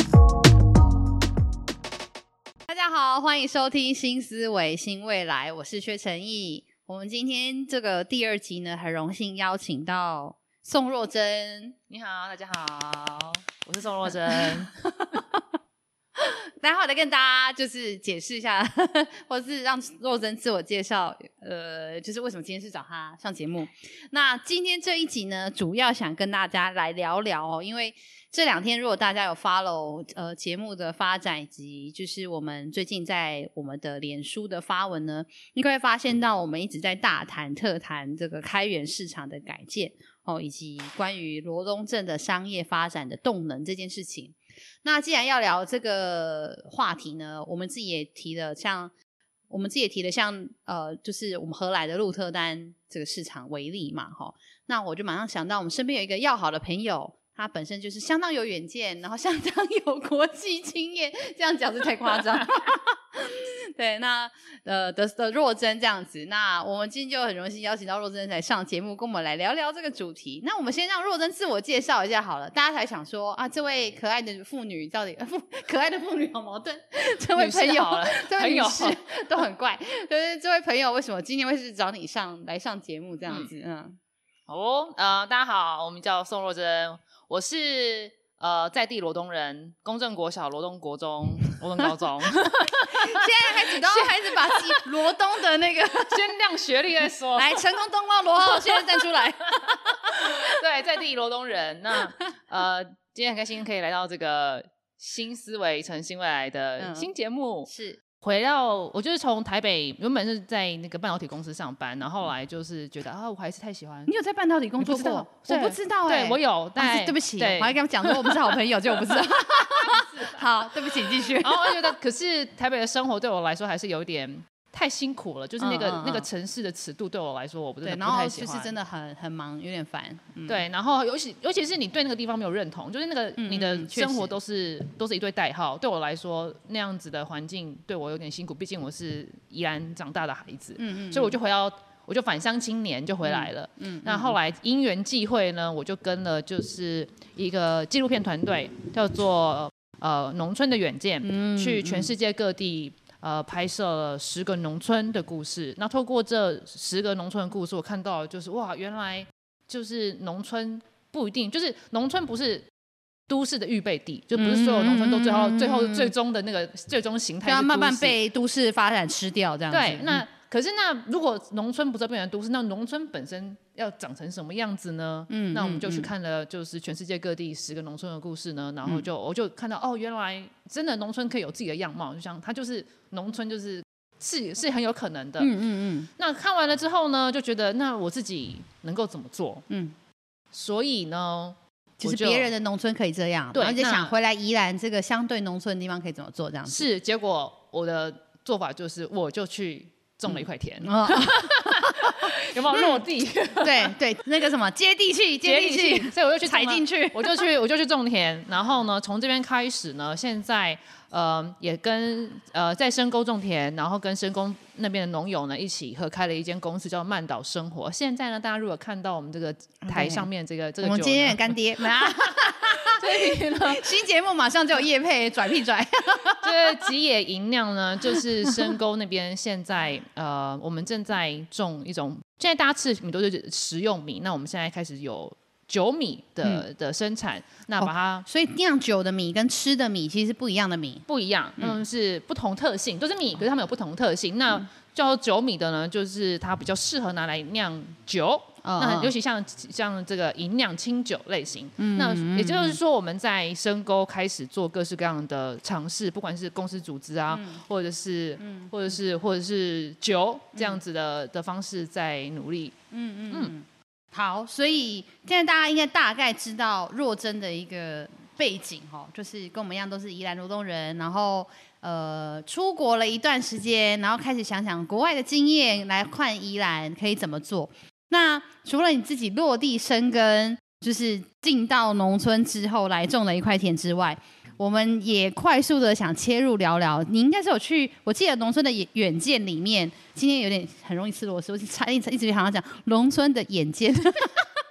大家好，欢迎收听新思维新未来，我是薛成义。我们今天这个第二集呢，很荣幸邀请到宋若珍。你好，大家好，我是宋若珍。待会再跟大家就是解释一下，或是让若珍自我介绍，呃，就是为什么今天是找她上节目。那今天这一集呢，主要想跟大家来聊聊哦，因为这两天如果大家有 follow 呃节目的发展以及就是我们最近在我们的脸书的发文呢，你会发现到我们一直在大谈特谈这个开源市场的改建哦，以及关于罗东镇的商业发展的动能这件事情。那既然要聊这个话题呢，我们自己也提了，像我们自己也提了，像呃，就是我们何来的鹿特丹这个市场为例嘛，哈。那我就马上想到，我们身边有一个要好的朋友，他本身就是相当有远见，然后相当有国际经验，这样讲是太夸张。对，那呃的的若真这样子，那我们今天就很荣幸邀请到若真来上节目，跟我们来聊聊这个主题。那我们先让若真自我介绍一下好了，大家才想说啊，这位可爱的妇女到底妇可爱的妇女好矛盾，这位朋友，这位女士都很怪，就是这位朋友为什么今天会是找你上来上节目这样子？嗯，哦，呃，大家好，我们叫宋若真，我是。呃，在地罗东人，公正国小、罗东国中、罗东高中，现在开始都 开始把罗东的那个先亮学历再说。来，成功东方罗浩现在站出来。对，在地罗东人，那呃，今天很开心可以来到这个新思维成新未来的新节目。是。回到我就是从台北原本是在那个半导体公司上班，然后后来就是觉得啊，我还是太喜欢。你有在半导体工作过？我不知道哎，我有，但对不起，我还跟他们讲说我们是好朋友，就我不知道。好，对不起，继续。然后我觉得，可是台北的生活对我来说还是有点。太辛苦了，就是那个那个城市的尺度对我来说，我不是不太喜欢。就是真的很很忙，有点烦。对，然后尤其尤其是你对那个地方没有认同，就是那个你的生活都是都是一对代号。对我来说，那样子的环境对我有点辛苦，毕竟我是宜兰长大的孩子。嗯嗯。所以我就回到，我就返乡青年就回来了。嗯。那后来因缘际会呢，我就跟了就是一个纪录片团队，叫做呃农村的远见，去全世界各地。呃，拍摄了十个农村的故事。那透过这十个农村的故事，我看到就是哇，原来就是农村不一定就是农村不是都市的预备地，就不是所有农村都最后最后最终的那个最终形态，要慢慢被都市发展吃掉这样。对，那。可是那如果农村不再变成都市，那农村本身要长成什么样子呢？嗯，那我们就去看了，就是全世界各地十个农村的故事呢，然后就我就看到哦，原来真的农村可以有自己的样貌，就像它就是农村，就是是是很有可能的。嗯嗯嗯。那看完了之后呢，就觉得那我自己能够怎么做？嗯，所以呢，就是别人的农村可以这样，对，而且想回来宜兰这个相对农村的地方可以怎么做？这样是结果，我的做法就是我就去。种了一块田，有没有落地？对对，那个什么接地气，接地气，所以我就去踩进去，我就去，我就去种田。然后呢，从这边开始呢，现在呃也跟呃在深沟种田，然后跟深沟那边的农友呢一起合开了一间公司，叫曼岛生活。现在呢，大家如果看到我们这个台上面这个这个，我们今天的干爹。所以呢，新节目马上就有叶配拽屁拽。这吉野银酿呢，就是深沟那边现在呃，我们正在种一种，现在大家吃的米都是食用米，那我们现在开始有酒米的的生产，那把它，所以酿酒的米跟吃的米其实是不一样的米，不一样，嗯，是不同特性，都是米，可是它们有不同特性。那叫酒米的呢，就是它比较适合拿来酿酒。那尤其像像这个银酿清酒类型，那也就是说我们在深沟开始做各式各样的尝试，不管是公司组织啊，或者是或者是或者是酒这样子的的方式在努力。嗯嗯嗯。好，所以现在大家应该大概知道若真的一个背景哈，就是跟我们一样都是宜兰罗东人，然后呃出国了一段时间，然后开始想想国外的经验来换宜兰可以怎么做。那除了你自己落地生根，就是进到农村之后来种了一块田之外，我们也快速的想切入聊聊。你应该是有去，我记得农村的远远见里面，今天有点很容易吃螺丝，我差一一直好像讲农村的眼见。